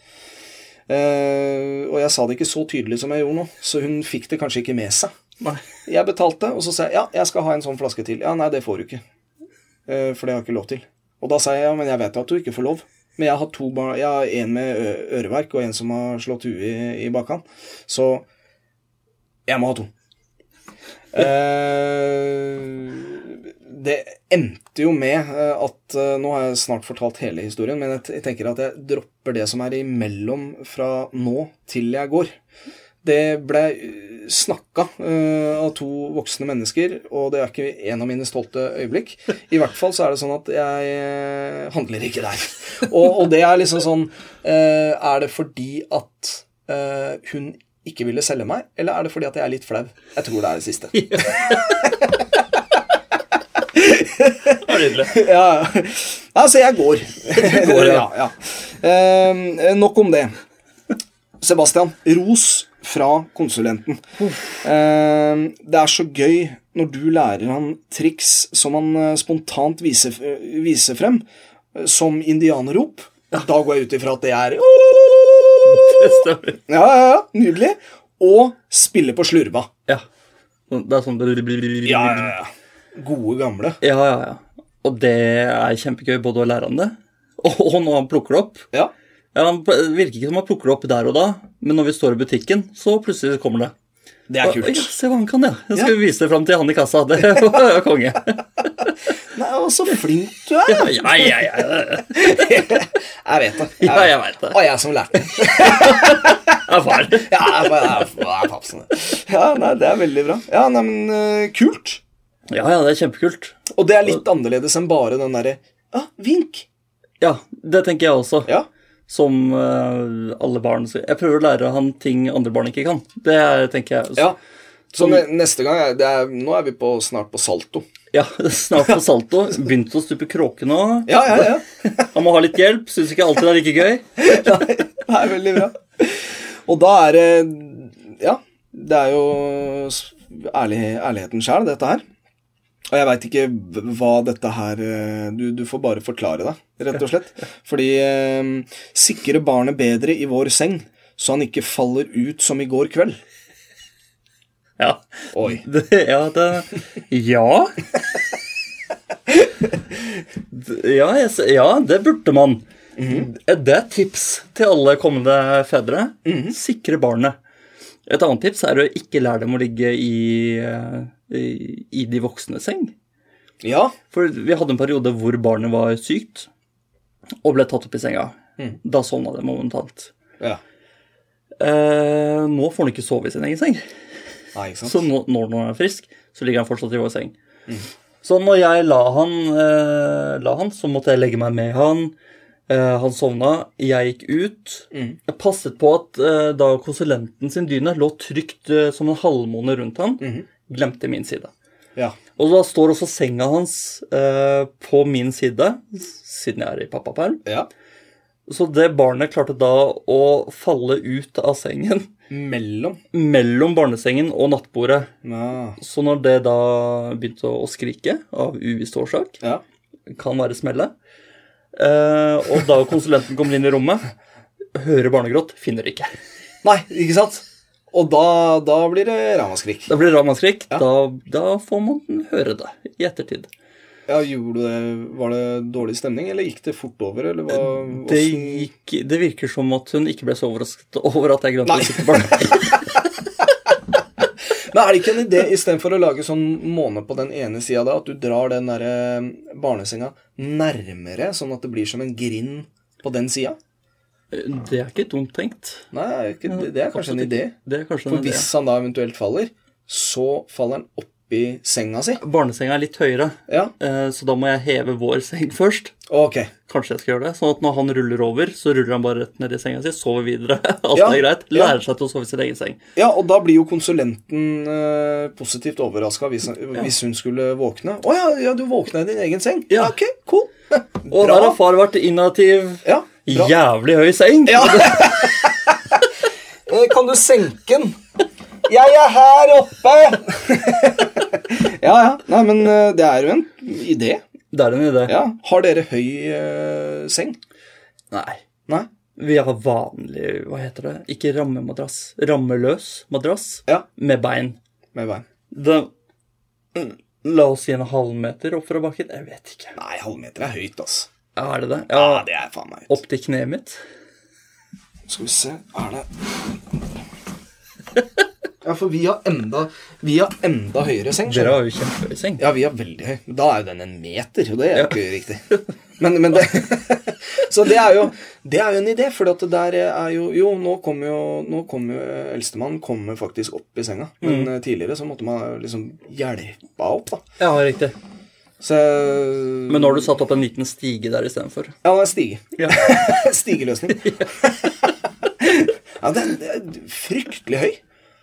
Eh, og jeg sa det ikke så tydelig som jeg gjorde nå, så hun fikk det kanskje ikke med seg. Nei. Jeg betalte, og så sa jeg ja, jeg skal ha en sånn flaske til. Ja, nei, det får du ikke. Eh, For det har jeg ikke lov til. Og da sa jeg ja, men jeg vet jo at du ikke får lov. Men jeg har to barn, jeg har en med ø- øreverk og en som har slått huet i, i bakkant. Så jeg må ha to. Eh, det endte jo med eh, at eh, Nå har jeg snart fortalt hele historien, men jeg, t jeg tenker at jeg dropper det som er imellom fra nå til jeg går. Det ble eh, snakka eh, av to voksne mennesker, og det er ikke en av mine stolte øyeblikk. I hvert fall så er det sånn at jeg eh, handler ikke der. Og, og det er liksom sånn eh, Er det fordi at eh, hun ikke ville selge meg, eller er det fordi at jeg er litt flau? Jeg tror det er det siste. Nydelig. ja. Nei, så jeg går. går, ja. ja, ja. Eh, nok om det. Sebastian, ros fra konsulenten. Eh, det er så gøy når du lærer han triks som han eh, spontant viser, eh, viser frem, eh, som indianerrop. Da går jeg ut ifra at det er Det stemmer. Ja, ja, ja. Nydelig. Og spille på slurva. Ja. Det er sånn Ja, ja, ja. Gode gamle. Ja, ja, ja. Og det er kjempegøy både å lære han det, og når han plukker det opp. Ja. Ja, Han pl- virker ikke som han plukker det opp der og da, men når vi står i butikken, så plutselig kommer det. Det er Ja, kult. se hva han kan, ja. Jeg skal vise det fram til han i kassa. Det var konge. Nei, og så flink du er. Ja, ja, ja. ja. Jeg vet det. Ja, jeg vet det. Og jeg som lærte det. Jeg er far. Ja, jeg bare- jeg er- jeg er papsen. Ja, nei, det er veldig bra. Ja, nei, men eh, kult. Ja, ja, det er kjempekult. Og det er litt annerledes enn bare den derre Ja, vink. Ja, det tenker jeg også. Ja. Som eh, alle barn så Jeg prøver å lære han ting andre barn ikke kan. Det er, tenker jeg. ja. Så ne neste gang er, det er, Nå er vi på, snart på salto. Ja, Snart på salto. Begynte å stupe kråke nå. Ja, ja, ja. Han må ha litt hjelp. Syns ikke alltid det er like gøy. Det er veldig bra. Og da er det Ja. Det er jo s- ærlig, ærligheten sjæl, dette her. Og jeg veit ikke hv- hva dette her eh, du, du får bare forklare deg, rett og slett. Fordi eh, sikre barnet bedre i vår seng, så han ikke faller ut som i går kveld. Ja. Oi. Det, ja, det Ja. D- Ja, jeg, s- ja, det burde man. Mhm. Det er et tips til alle kommende fedre. Mhm. Sikre barnet. Et annet tips er å ikke lære dem å ligge i, eh, i, i de voksnes seng. Ja. For vi hadde en periode hvor barnet var sykt og ble tatt opp i senga. Da sovna det momentant. ja. Eh, nå får han ikke sove i sin egen seng. Nei, ikke sant. Så nå- når han er frisk, så ligger han fortsatt i vår seng. Så når jeg la han, eh, la han, så måtte jeg legge meg med han. Eh, han sovna, jeg gikk ut. Jeg passet på at eh, da konsulenten sin dyne lå trygt eh, som en halvmåne rundt han, glemte min side. Ja. Og da står også senga hans eh, på min side, siden jeg er i pappaperm. ja. Så det barnet klarte da å falle ut av sengen Mellom. mellom barnesengen og nattbordet. Ja. Så når det da begynte å skrike av uvisst årsak, ja. kan være smellet, eh, og da konsulenten kommer inn i rommet, hører barnegråt, finner det ikke. Nei, ikke sant? Og da, da blir det ramaskrik. Da blir det ramaskrik. Da, da får man høre det i ettertid. Ja, gjorde du det Var det dårlig stemning, eller gikk det fort over, eller hva Eh, Det, hvordan- gikk, det virker som at hun ikke ble så overrasket over at jeg glemte å sitte barn. Men er det ikke en idé, istedenfor å lage sånn måne på den ene sida da, at du drar den derre barnesenga nærmere, sånn at det blir som en grind på den sida? Eh, Det er ikke dumt tenkt. Nei, er ikke, det- det er kanskje en Absolutt idé. ikke. Det er kanskje For en idé. hvis han da eventuelt faller, så faller han oppi senga si. Barnesenga er litt høyere, Ja, eh, så da må jeg heve vår seng først. ok. Kanskje jeg skal gjøre det. Sånn at når han ruller over, så ruller han bare rett ned i senga si, sover videre. Alt Ja, er greit. ja. Lærer seg til å sove i sin egen seng. Ja, og da blir jo konsulenten eh, positivt overraska hvis, hvis hun skulle våkne. 'Å ja, ja, du våkna i din egen seng?' Ja, Ja. ok, cool. Bra. Og der har far vært innovativ. Ja, bra. Eh, Jævlig høy seng. Ja. Eh, Kan du senke den? Jeg er her oppe! ja, ja. Nei, men eh, det er jo en idé. Det er en idé. Ja. Har dere høy eh, seng? Nei. Nei? Vi har vanlig, hva heter det, ikke rammemadrass. Rammeløs madrass Ja. med bein. Med bein. Det, la oss si en halvmeter opp fra bakken. Jeg vet ikke. Nei, halvmeter er høyt, ass. Ja, Er det det? Ja, Ja, det er faen meg høyt. opp til kneet mitt. Skal vi se Er det Ja, for vi har enda Vi har enda høyere seng. skjønner du. Dere har jo kjempehøy seng. Ja, vi er veldig høy. Da er jo den en meter, og det er jo ikke riktig. Men, men det, så det er, jo, det er jo en idé, for at det der er jo Jo, nå kommer jo, nå kommer jo eh, eldstemann kommer faktisk opp i senga. Mm. Men eh, tidligere så måtte man liksom hjelpa opp, da. Ja, riktig. Så Men nå har du satt opp en liten stige der istedenfor. Ja, det er stige. Ja. Stigeløsning. ja, den er fryktelig høy.